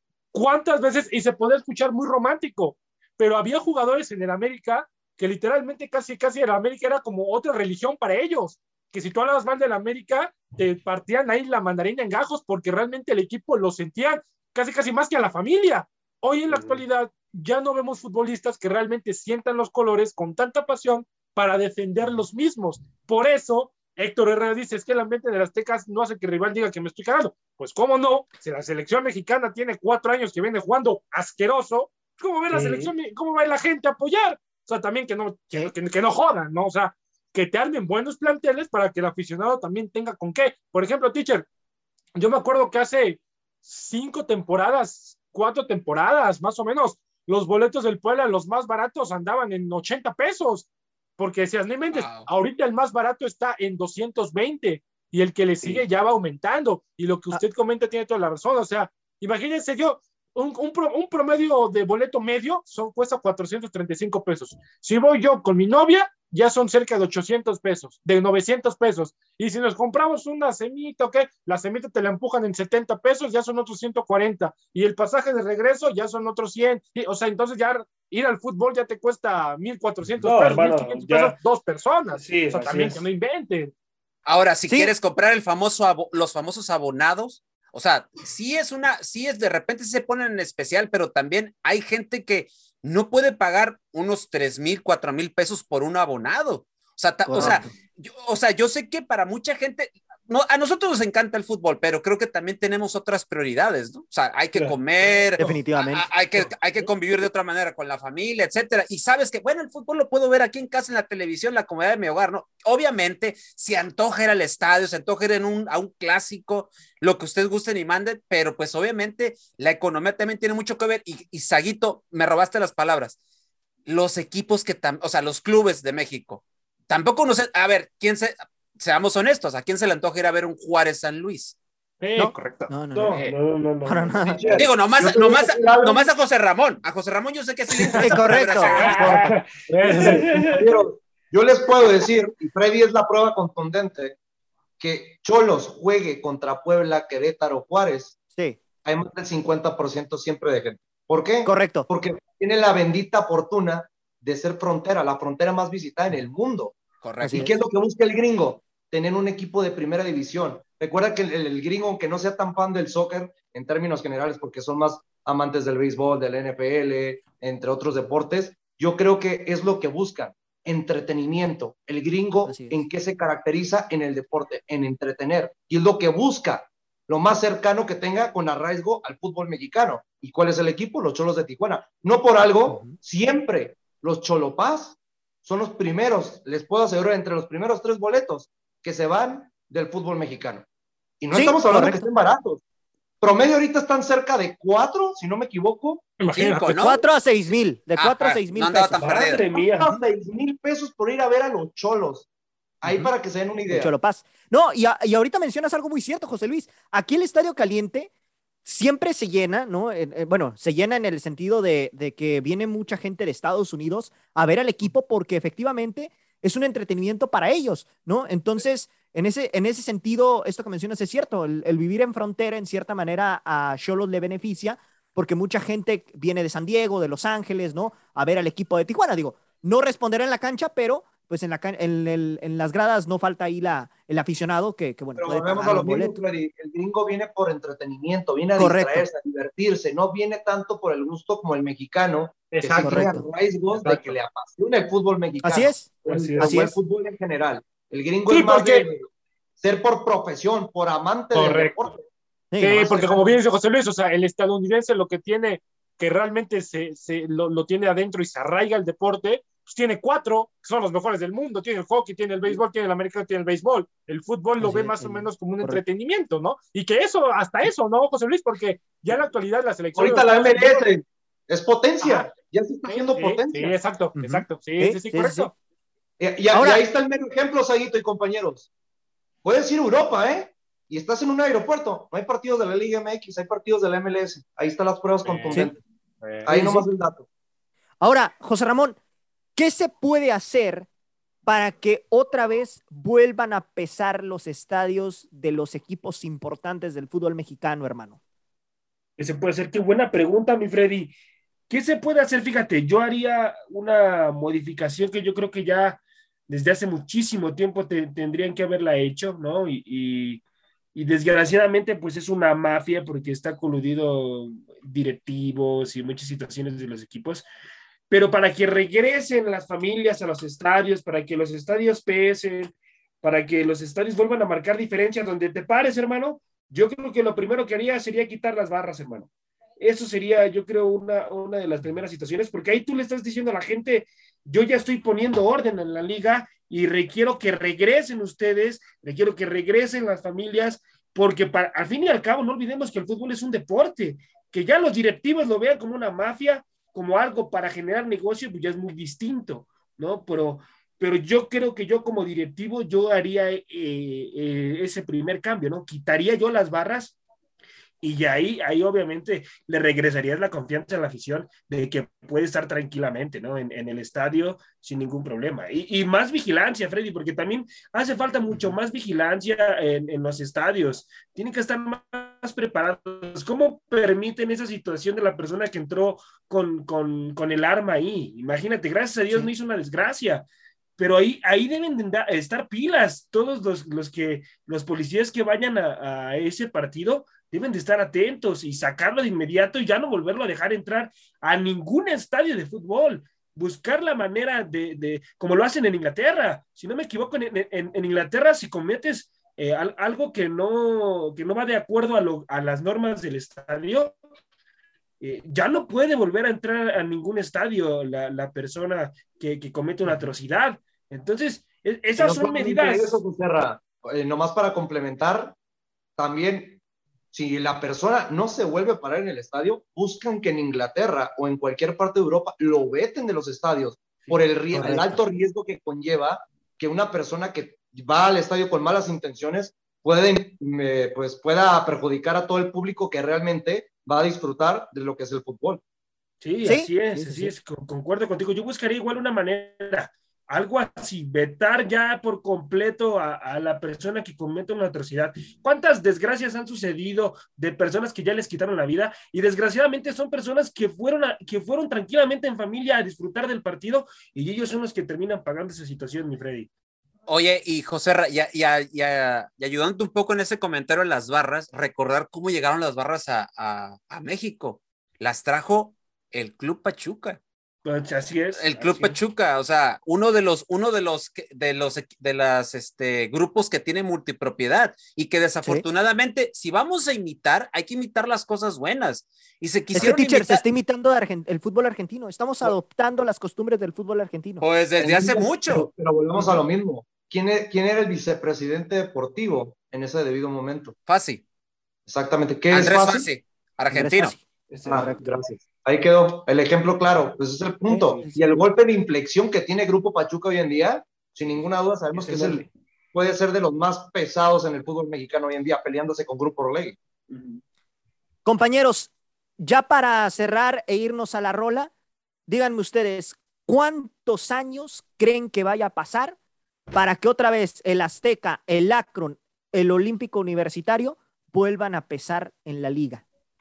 ¿Cuántas veces? Y se puede escuchar muy romántico, pero había jugadores en el América que literalmente casi, casi el América era como otra religión para ellos. Que si tú hablabas mal del América, te partían ahí la mandarina en gajos porque realmente el equipo lo sentían casi, casi más que a la familia. Hoy en la actualidad ya no vemos futbolistas que realmente sientan los colores con tanta pasión para defender los mismos. Por eso, Héctor Herrera dice, es que el ambiente de las Tecas no hace que el rival diga que me estoy cagando. Pues cómo no, si la selección mexicana tiene cuatro años que viene jugando asqueroso, ¿cómo ve la Sí. selección, cómo va la gente a apoyar? O sea, también que no, que, que- que no jodan, ¿no? O sea, que te armen buenos planteles para que el aficionado también tenga con qué. Por ejemplo, teacher, yo me acuerdo que hace cinco temporadas, cuatro temporadas, más o menos, los boletos del Puebla, los más baratos, andaban en 80 pesos. Porque decías, no inventes, Wow. ahorita el más barato está en 220 y el que le sigue ya va aumentando. Y lo que usted comenta tiene toda la razón. O sea, imagínense yo, un, un pro- un promedio de boleto medio son, cuesta 435 pesos. Si voy yo con mi novia, ya son cerca de 800 pesos, de 900 pesos. Y si nos compramos una semita, ¿ok? La semita te la empujan en 70 pesos, ya son otros 140. Y el pasaje de regreso ya son otros 100. Y, o sea, entonces ya ir al fútbol ya te cuesta 1400 No, pesos, hermano, 1500 ya. pesos, dos personas. Sí, o sea, también es. que no inventen. Ahora, si Sí. quieres comprar el famoso los famosos abonados, o sea, sí es una, sí es de repente se ponen en especial, pero también hay gente que no puede pagar unos tres mil, cuatro mil pesos por un abonado. O sea, ta- o sea, yo, o sea, yo sé que para mucha gente, no, a nosotros nos encanta el fútbol, pero creo que también tenemos otras prioridades, ¿no? O sea, hay que comer, Definitivamente. a- a- hay, que, hay que convivir de otra manera con la familia, etcétera. Y sabes que, bueno, el fútbol lo puedo ver aquí en casa, en la televisión, en la comodidad de mi hogar, ¿no? Obviamente, si antoja ir al estadio, se antoja ir en un, a un clásico, lo que ustedes gusten y manden, pero pues obviamente la economía también tiene mucho que ver. Y, y Saguito, me robaste las palabras. Los equipos que o sea, los clubes de México, tampoco no sé, a ver, ¿quién se, seamos honestos, ¿a quién se le antoja ir a ver un Juárez San Luis? Sí, No. correcto. No, no, No, no. Eh, no, no, no. Digo, nomás, nomás, nomás a José Ramón. A José Ramón yo sé que sí Es correcto. Pero yo les puedo decir, y Freddy es la prueba contundente, que Cholos juegue contra Puebla, Querétaro, Juárez, Sí, hay más del 50% siempre de gente. ¿Por qué? correcto. Porque tiene la bendita fortuna de ser frontera, la frontera más visitada en el mundo. Correcto. ¿Y qué es lo que busca el gringo? Tener un equipo de primera división. Recuerda que el, el gringo, aunque no sea tan fan del soccer en términos generales, porque son más amantes del béisbol, del NFL, entre otros deportes, yo creo que es lo que buscan, entretenimiento. El gringo. ¿en qué se caracteriza? En el deporte, en entretener. Y es lo que busca, lo más cercano que tenga con arraigo al fútbol mexicano. ¿Y cuál es el equipo? Los Cholos de Tijuana. No por algo, siempre los Cholopás son los primeros, les puedo asegurar, entre los primeros tres boletos que se van del fútbol mexicano. Y no Sí, estamos hablando correcto. que estén baratos. Promedio ahorita están cerca de cuatro, si no me equivoco, Imagínate. Cinco, ¿no? 4 a 6 mil. De Ajá, 4 a 6 mil no pesos. Madre mía. a seis mil pesos por ir a ver a los cholos. Ahí para que se den una idea. Cholo Paz. No, y, a- y ahorita mencionas algo muy cierto, José Luis. Aquí el Estadio Caliente siempre se llena, ¿no? bueno, se llena en el sentido de, de, que viene mucha gente de Estados Unidos a ver al equipo porque efectivamente es un entretenimiento para ellos, ¿no? Entonces, en ese, en ese sentido, esto que mencionas es cierto, el, vivir en frontera en cierta manera a Cholos le beneficia porque mucha gente viene de San Diego, de Los Ángeles, ¿no? A ver al equipo de Tijuana, digo, no responderá en la cancha, pero pues en, la, en, el, en las gradas no falta ahí la, el aficionado que, que bueno. Pero volvemos a lo mismo, el gringo viene por entretenimiento, viene a distraerse, a divertirse, no viene tanto por el gusto como el mexicano, Exacto. que riesgos de que le apasiona el fútbol mexicano. Así es. Así el fútbol en general. El gringo es más de ser por profesión, por amante del deporte. Sí, porque como bien dice José Luis, o sea, el estadounidense lo que tiene, que realmente se, se lo, lo, tiene adentro y se arraiga el deporte, pues, tiene cuatro, que son los mejores del mundo, tiene el hockey, tiene el béisbol, tiene el americano, tiene el béisbol. El fútbol lo ve más o menos como un entretenimiento, ¿no? Y que eso, hasta eso, ¿no, José Luis? Porque ya en la actualidad la selección... Ahorita la MLS es potencia, ya se está haciendo potencia. Sí, exacto, exacto, sí, sí, sí, correcto. Y, ahí está el mero ejemplo, Saguito y compañeros. Puedes ir a Europa, ¿eh? Y estás en un aeropuerto, no hay partidos de la Liga MX, hay partidos de la MLS. Ahí están las pruebas contundentes. Ahí nomás el dato. Ahora, José Ramón, ¿Qué se puede hacer para que otra vez vuelvan a pesar los estadios de los equipos importantes del fútbol mexicano, hermano? ¿Qué se puede hacer? Qué buena pregunta, mi Freddy. ¿Qué se puede hacer? Fíjate, yo haría una modificación que yo creo que ya desde hace muchísimo tiempo tendrían que haberla hecho, ¿no? Y, y, desgraciadamente, pues es una mafia porque está coludido directivos y muchas situaciones de los equipos pero para que regresen las familias a los estadios, para que los estadios pesen, para que los estadios vuelvan a marcar diferencias donde te pares, hermano, yo creo que lo primero que haría sería quitar las barras, hermano. Eso sería, yo creo, una, una de las primeras situaciones, porque ahí tú le estás diciendo a la gente, yo ya estoy poniendo orden en la liga y requiero que regresen ustedes, requiero que regresen las familias, porque para, al fin y al cabo no olvidemos que el fútbol es un deporte, que ya los directivos lo vean como una mafia, como algo para generar negocio, pues ya es muy distinto, ¿no? Pero, pero yo creo que yo como directivo, yo haría eh, eh, ese primer cambio, ¿no? Quitaría yo las barras y ahí, ahí obviamente le regresarías la confianza a la afición de que puede estar tranquilamente, ¿no? En, el estadio sin ningún problema. Y, más vigilancia, Freddy, porque también hace falta mucho más vigilancia en, los estadios. Tienen que estar más preparados. ¿Cómo permiten esa situación de la persona que entró con, con, el arma ahí? Imagínate, gracias a Dios no hizo una desgracia pero ahí, ahí deben estar pilas todos los, los, que, los policías que vayan a, a, ese partido deben de estar atentos y sacarlo de inmediato y ya no volverlo a dejar entrar a ningún estadio de fútbol. Buscar la manera de, de como lo hacen en Inglaterra. Si no me equivoco, en, en, en Inglaterra, si cometes eh, algo que no, que no va de acuerdo a, lo, a las normas del estadio, eh, ya no puede volver a entrar a ningún estadio la, la persona que, que, comete una atrocidad. Entonces, e, esas son medidas. Eso, eh, nomás para complementar, también si la persona no se vuelve a parar en el estadio, buscan que en Inglaterra o en cualquier parte de Europa lo veten de los estadios por el, alto riesgo que conlleva que una persona que va al estadio con malas intenciones puede, pues, pueda perjudicar a todo el público que realmente va a disfrutar de lo que es el fútbol. Sí, así es, así es, concuerdo contigo. Yo buscaría igual una manera algo así, vetar ya por completo a, la persona que comete una atrocidad. ¿Cuántas desgracias han sucedido de personas que ya les quitaron la vida? Y desgraciadamente son personas que fueron, que fueron tranquilamente en familia a disfrutar del partido y ellos son los que terminan pagando esa situación, mi Freddy. Oye, y José, y, ayudando un poco en ese comentario en las barras, recordar cómo llegaron las barras a México. Las trajo el Club Pachuca. Pues, así es. El Club Pachuca, o sea, uno de los, uno de los, de los, de las, este, grupos que tiene multipropiedad y que desafortunadamente, si vamos a imitar, hay que imitar las cosas buenas. Y se quisieron teacher, se está imitando el fútbol argentino. Estamos adoptando las costumbres del fútbol argentino. Pues desde hace mucho. Pero, volvemos a lo mismo. ¿Quién, e, ¿Quién, era el vicepresidente deportivo en ese debido momento? Fácil. Exactamente. ¿Qué Andrés es Fácil? argentino. Ah, gracias. Ahí quedó el ejemplo claro, pues es el punto. Y el golpe de inflexión que tiene Grupo Pachuca hoy en día, sin ninguna duda, sabemos que es el, puede ser de los más pesados en el fútbol mexicano hoy en día, peleándose con Grupo Orlegui. Compañeros, ya para cerrar e irnos a la rola, díganme ustedes, ¿cuántos años creen que vaya a pasar para que otra vez el Azteca, el Akron, el Olímpico Universitario vuelvan a pesar en la liga